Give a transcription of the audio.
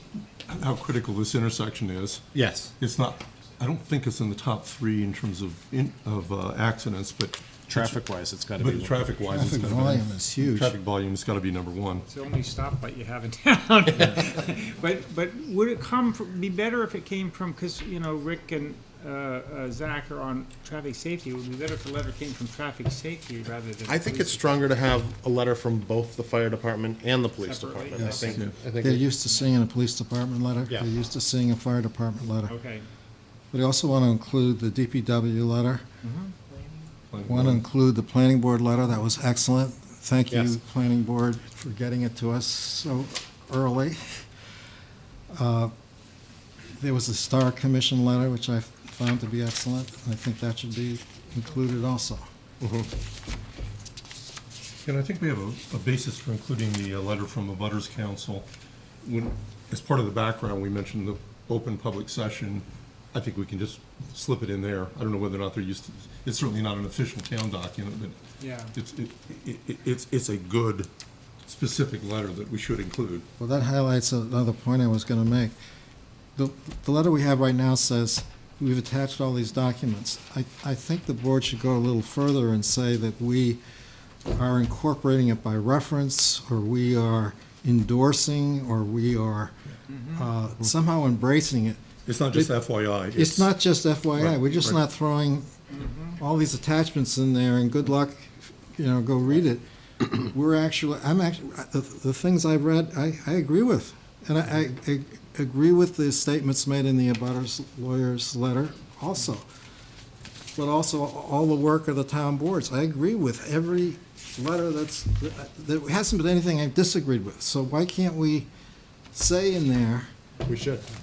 how critical this intersection is. Yes. It's not, I don't think it's in the top three in terms of, in- of uh, accidents, but. Traffic-wise, it's got to be. But traffic-wise, it's Traffic gotta be. volume is huge. Traffic volume's gotta be number one. It's the only stoplight you have in town. But, but would it come, fr- be better if it came from, because, you know, Rick and uh, uh, Zach are on traffic safety, it would be better if the letter came from traffic safety rather than. I think police. it's stronger to have a letter from both the fire department and the police Separately. department. I think, I think, They're it- used to seeing a police department letter. Yeah. They're used to seeing a fire department letter. Okay, But I also want to include the DPW letter. Want to include the planning board letter. That was excellent. Thank you, Yes. planning board, for getting it to us so early. Uh, There was a Star Commission letter, which I found to be excellent. and I think that should be included also. And I think we have a, a basis for including the uh, letter from the Butters Council. When, as part of the background, we mentioned the open public session. I think we can just slip it in there. I don't know whether or not they're used to, it's certainly not an official town document, but yeah. it's, it, it, it's, it's a good specific letter that we should include. Well, that highlights another point I was going to make. The, the letter we have right now says, we've attached all these documents. I, I think the board should go a little further and say that we are incorporating it by reference, or we are endorsing, or we are uh, somehow embracing it. It's not just FYI. It's not just FYI, Right, we're just right. not throwing all these attachments in there and good luck, you know, go read it. We're actually, I'm actually, the, the things I've read, I, I agree with. And I, I, I agree with the statements made in the abutters lawyer's letter also. But also all the work of the town boards. I agree with every letter that's, there hasn't been anything I've disagreed with. So why can't we say in there, we should.